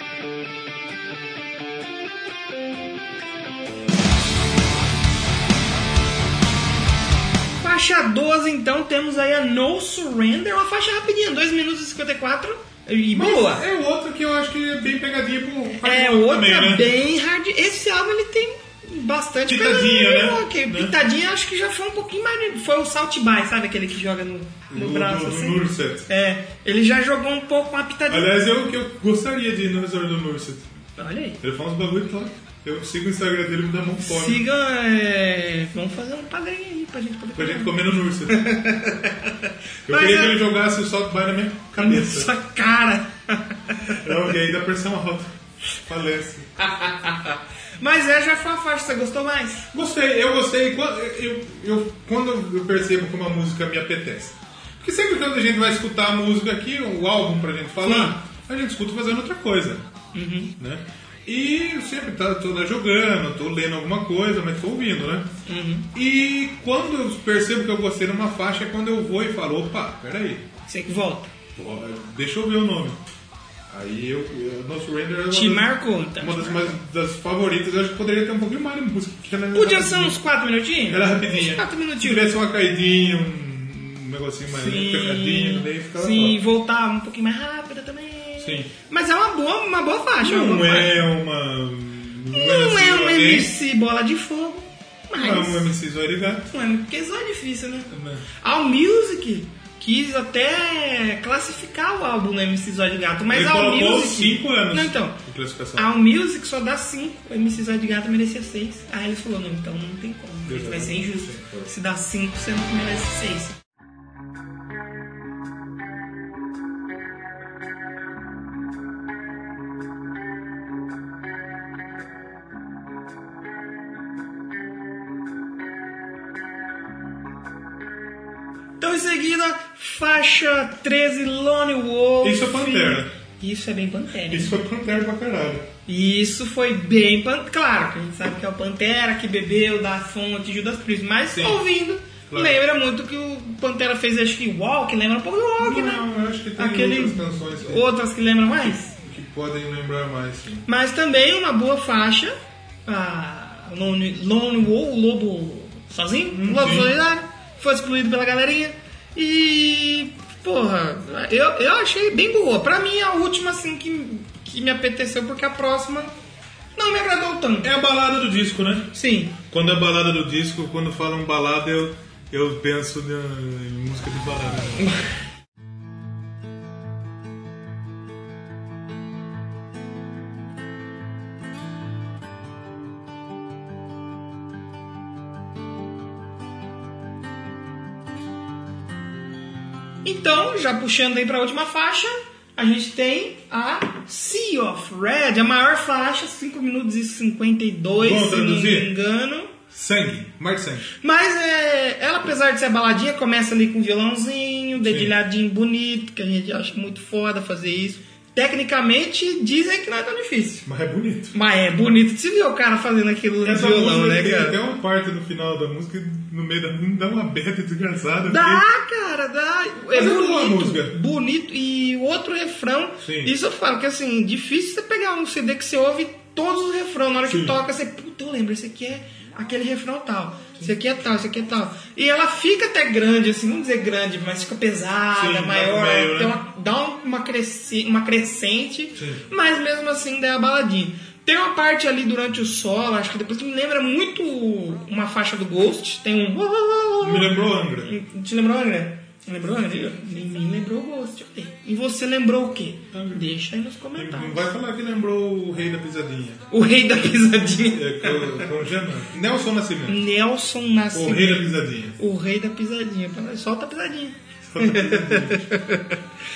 Faixa 12, então, temos aí a No Surrender, uma faixa rapidinha, 2 minutos e 54 e Mas boa. É outro que eu acho que é bem pegadinha pro hard É rock outra também, né? bem hard. Esse álbum ele tem bastante coisa Pitadinha, de né? rock. Né? Pitadinha acho que já foi um pouquinho mais. Foi o Salt By, sabe aquele que joga no, no, No- braço no- no assim? Nurset. É, ele já jogou um pouco uma pitadinha. Aliás, eu que eu gostaria de ir no restaurante do Nurset. Olha aí. Ele fala uns bagulho top. Eu sigo o Instagram dele, me dá mão fome. Siga. é, Vamos fazer um padrinho aí pra gente poder Pra gente comer. comer no Nurset. Eu Mas queria é- que ele jogasse o salto by na minha cabeça. Nossa cara! Não, e aí dá pressão alta. Falece. Mas é, já foi uma faixa, você gostou mais? Gostei, eu gostei. Quando eu, eu- quando eu percebo que uma música me apetece. Porque sempre quando a gente vai escutar a música aqui, o álbum pra gente falar, a gente escuta fazendo outra coisa. Uhum. Né? E eu sempre tá, tô lá jogando, tô lendo alguma coisa, mas tô ouvindo, né? Uhum. E quando eu percebo que eu gostei numa faixa é quando eu vou e falo, opa, peraí, Você que volta. ó, deixa eu ver o nome. Aí eu, eu No Surrender é uma Te das- marcou, então. uma das, mais, das favoritas, eu acho que poderia ter um pouquinho mais de música. porque ela é Podia rapidinha. ser um uns 4 minutinhos? Ela é rapidinha. Uns 4 Se minutinhos. tivesse uma caidinha, um um negocinho mais pegadinho no meio, ficava Sim, top. voltar um pouquinho mais rápida também. Sim. Mas é uma boa, uma boa faixa. uma Não boa é faixa. uma. Não é um MC. MC bola de fogo, mas... Não é um MC Zorigato. Não é, porque só é difícil, né? A Music quis até classificar o álbum no MC Zóio de Gato, mas Ele a colocou Music... 5 anos Não, então... de classificação. A Music só dá 5, o MC Zóio de Gato merecia 6. Aí eles falaram, não, então não tem como, Exatamente. vai ser injusto. Se dá 5, você não merece 6. Então em seguida, faixa 13, Lone Wolf. Isso é Pantera. Isso é bem Pantera. hein? Isso foi Pantera pra caralho. E isso foi bem. Pan... Claro, que a gente sabe que é o Pantera que bebeu da fonte Judas Priest, mas Sim. ouvindo, Claro. lembra muito que o Pantera fez, acho que Walk, lembra um pouco do Walk, né? Não, eu acho que tem Aquele- outras canções que, Outras que lembram mais. que podem lembrar mais. Sim. Mas também uma boa faixa. A Lone, Lone Wolf, o Lobo Sozinho, Hum, Lobo sim. Solidário, foi excluído pela galerinha. E. Porra, eu, eu achei bem boa. Pra mim é a última assim que, que me apeteceu, porque a próxima não me agradou tanto. É a balada do disco, né? Sim. Quando é a balada do disco, quando falam balada, eu, eu penso na- em música de balada. Então, já puxando aí pra última faixa, a gente tem a Sea of Red, a maior faixa, 5 minutos e 52, Vamos se não me traduzir? engano. Sangue, mar de sangue. Mas é, ela, apesar de ser baladinha, começa ali com violãozinho, dedilhadinho bonito, que a gente acha muito foda fazer isso. Tecnicamente, dizem que não é tão difícil. Mas é bonito. Mas é bonito de se ver o cara fazendo aquilo no Essa violão, música assim, né, É tem cara? até uma parte no final da música, no meio da música, dá uma beta desgraçada. Dá, porque- cara, dá. É Mas é boa a bonito, música. bonito. E o outro refrão, Sim. isso eu falo que assim, difícil você pegar um CD que você ouve todos os refrões. Na hora que Sim. toca, você, puta, eu lembro, esse aqui é aquele refrão tal. Esse aqui é tal, esse aqui é tal. E ela fica até grande, assim, não dizer grande, mas fica Sim, pesada, dá pro maior, meio, né? tem um, uma- dá uma, cresce- uma crescente, Sim. mas mesmo assim dá a baladinha. Tem uma parte ali durante o solo, acho que depois que me lembra muito uma faixa do Ghost. Tem um. Me lembrou Angra. Te lembrou Angra? Lembrou Angra? Me lembrou Ghost. olha aí. E você lembrou o quê? Deixa aí nos Não comentários. vai falar que lembrou o rei da pisadinha. O rei da pisadinha. É, co- como chama? Nelson Nascimento. Nelson O Nascimento. rei da pisadinha. O rei da pisadinha. pra nós. Solta a pisadinha. Solta a